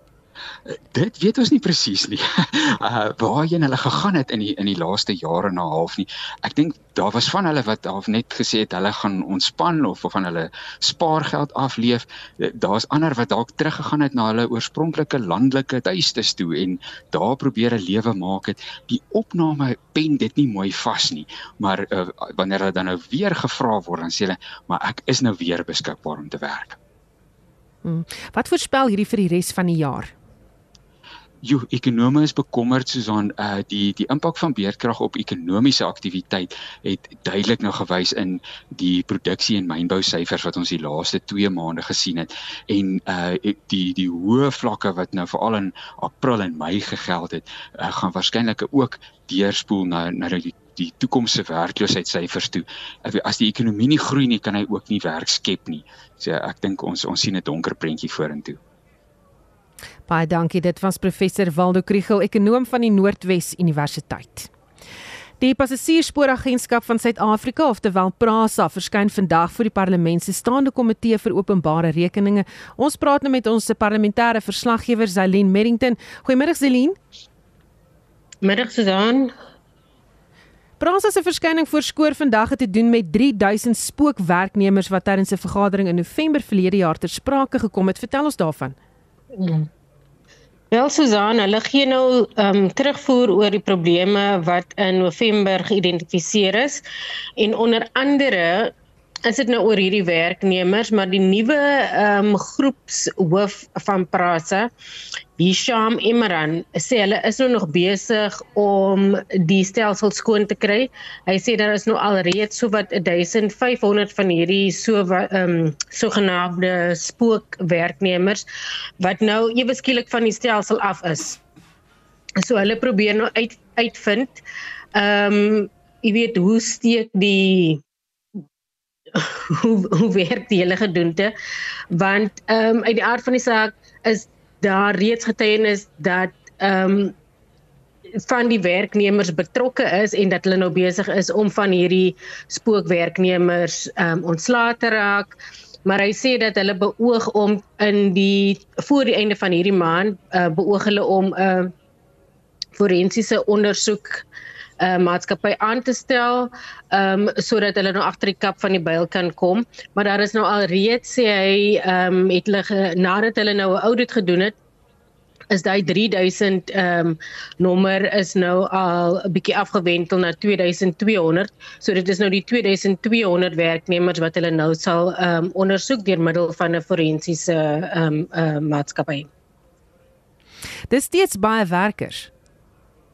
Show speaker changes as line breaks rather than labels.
dit weet ons nie presies nie. Uh waarheen hulle gegaan het in die in die laaste jare en 'n half nie. Ek dink daar was van hulle wat half net gesê het hulle gaan ontspan of of van hulle spaargeld afleef. Daar's ander wat dalk teruggegaan het na hulle oorspronklike landelike tuistes toe en daar probeer 'n lewe maak het. Die opname pen dit nie mooi vas nie, maar uh, wanneer hulle dan nou weer gevra word dan sê hulle, "Maar ek is nou weer beskikbaar om te werk."
Hmm. Wat voorspel hierdie vir die res van die jaar?
Jo, ekonome is bekommerd soos aan uh die die impak van beerdkrag op ekonomiese aktiwiteit het duidelik nou gewys in die produksie en mynbou syfers wat ons die laaste 2 maande gesien het en uh die die hoë vlakke wat nou veral in April en Mei gegeld het, uh, gaan waarskynlik ook deurspoel na na die die toekomse werkloosheidssyfers toe. As die ekonomie nie groei nie, kan hy ook nie werk skep nie. So ek dink ons ons sien 'n donker prentjie vorentoe.
Baie dankie. Dit was professor Waldo Kriel, ekonom van die Noordwes Universiteit. Die Passasierspooragentskap van Suid-Afrika, oftewel PRASA, verskyn vandag voor die Parlement se staande komitee vir openbare rekeninge. Ons praat nou met ons parlementêre verslaggewer Zelin Merrington. Goeiemôre Zelin.
Middag Susan.
Prasa se verskyning voorskoor vandag het te doen met 3000 spookwerknemers wat tydens 'n vergadering in November verlede jaar ter sprake gekom het. Vertel ons daarvan.
Wel Susan, hulle gee nou ehm um, terugvoer oor die probleme wat in November geïdentifiseer is. En onder andere is dit nou oor hierdie werknemers, maar die nuwe ehm um, groepshoof van Prasa, Hisham Imran, sê hulle is nou nog besig om die stelsel skoon te kry. Hy sê daar is nou alreeds so wat 1500 van hierdie so ehm um, sogenaamde spookwerknemers wat nou ewe skielik van die stelsel af is. So hulle probeer nou uit uitvind ehm um, jy weet hoe steek die hoe hoe werk die hele gedoente? Want ehm um, uit die aard van die saak is daar reeds getuienis dat ehm um, van die werknemers betrokke is en dat hulle nou besig is om van hierdie spookwerknemers ehm um, ontslae te raak. Maar hy sê dat hulle beoog om in die voor die einde van hierdie maand uh, beoog hulle om 'n uh, forensiese ondersoek uh, maatskappy aan te stel um sodat hulle nou agter die kap van die byl kan kom maar daar is nou al reeds sê hy um het hulle nadat hulle nou 'n audit gedoen het is daai 3000 ehm um, nommer is nou al 'n bietjie afgewentel na 2200. So dit is nou die 2200 werknemers wat hulle nou sal ehm um, ondersoek deur middel van 'n forensiese ehm um, uh, maatskappy.
Dis steeds baie werkers.